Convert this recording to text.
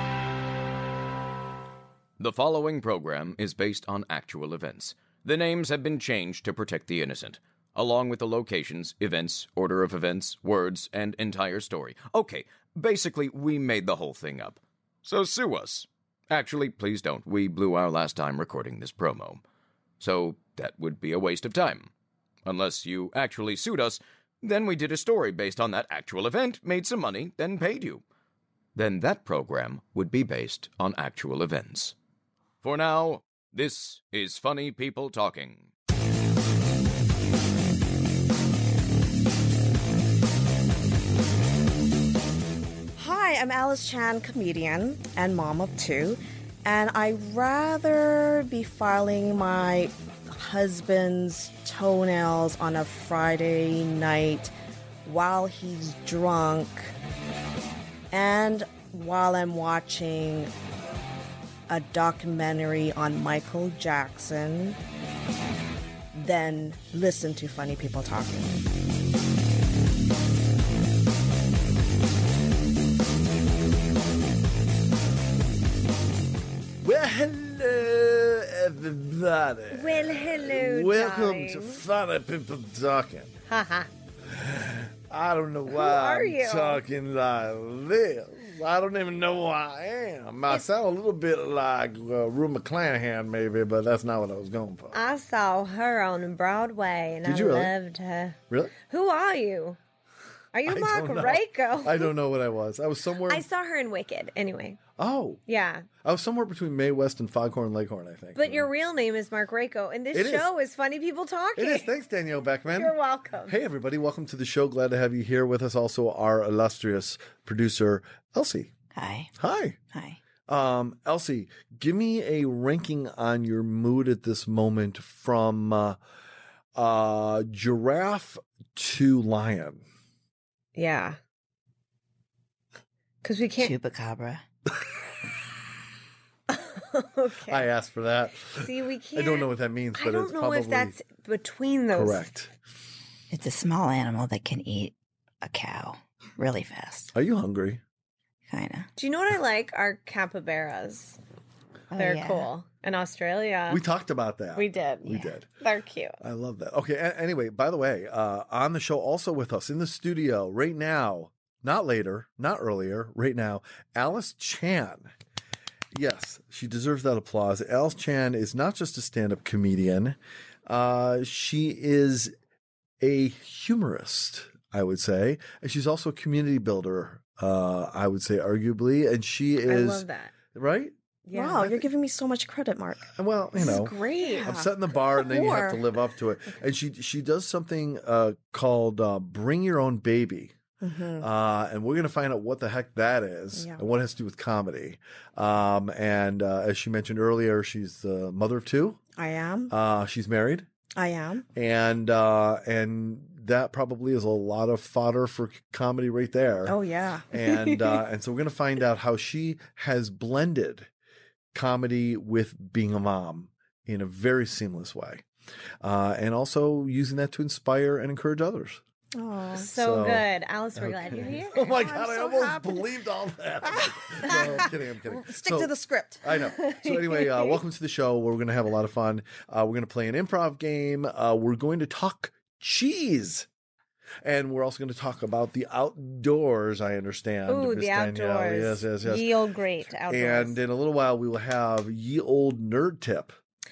The following program is based on actual events. The names have been changed to protect the innocent, along with the locations, events, order of events, words, and entire story. Okay, basically, we made the whole thing up. So sue us. Actually, please don't. We blew our last time recording this promo. So that would be a waste of time. Unless you actually sued us, then we did a story based on that actual event, made some money, then paid you. Then that program would be based on actual events. For now, this is Funny People Talking. Hi, I'm Alice Chan, comedian and mom of two, and I rather be filing my husband's toenails on a Friday night while he's drunk and while I'm watching a documentary on Michael Jackson than listen to funny people talking. Well, hello, everybody. Well, hello, Welcome to darling. Funny People Talking. Haha. I don't know why are I'm you? talking like this. I don't even know who I am. I sound a little bit like uh, Rue McClanahan, maybe, but that's not what I was going for. Uh, I saw her on Broadway and Did I you really? loved her. really? Who are you? Are you I Mark don't know. Rako? I, I don't know what I was. I was somewhere. saw her in Wicked. Anyway, oh, yeah. I was somewhere between May West and Foghorn Leghorn, I think. But your real name is Mark Rako, and this It is. show is. funny people talking. It is. Thanks, Danielle Beckman. You're welcome. Hey, everybody. Welcome to the show. Glad to have you here with us. Also, our illustrious producer, Elsie. Hi. Hi. Hi. Um, Elsie, give me a ranking on your mood at this moment from uh, uh, giraffe to lion. Yeah. Because we can't. Chupacabra. okay. I asked for that. See, we can't. I don't know what that means, I but don't it's know probably if that's between those. correct. It's a small animal that can eat a cow really fast. Are you hungry? Kind of. Do you know what I like? Are capybaras. Oh, They're cool. In Australia. We talked about that. We did. We did. They're cute. I love that. Okay. A- anyway, by the way, uh, on the show, also with us in the studio right now, not later, not earlier, right now, Alice Chan. Yes, she deserves that applause. Alice Chan is not just a stand up comedian, uh, she is a humorist, I would say. And she's also a community builder, uh, I would say, arguably. And she is, I love that. right? Yeah. Wow, you're giving me so much credit, Mark. Well, you know. Great. I'm setting the bar, and then you have to Or- live up to it. And she she does something uh, called uh, "Bring Your Own Baby," Mm-hmm. uh, and we're going to find out what the heck that is Yeah. and what it has to do with comedy. Um, and uh, as she mentioned earlier, she's the mother of two. I am. Uh, she's married, I am. and uh, and that probably is a lot of fodder for c- comedy right there Oh, yeah. and uh, and so we're gonna find out how she has blended comedy with being a mom in a very seamless way, uh, and also using that to inspire and encourage others. Oh. So, So- good. Alice, we're glad you're here. Oh my I'm god, I so almost happy. believed all that. no, I'm kidding. I'm kidding. Stick So- to the script. I know. So anyway, uh, welcome to the show. We're going to have a lot of fun. Uh, we're going to play an improv game. Uh, we're going to talk cheese, and we're also going to talk about the outdoors. I understand. Ooh, Miss the Danielle. Yes, outdoors. yes, yes. Ye olde great outdoors. And in a little while, we will have ye old nerd tip.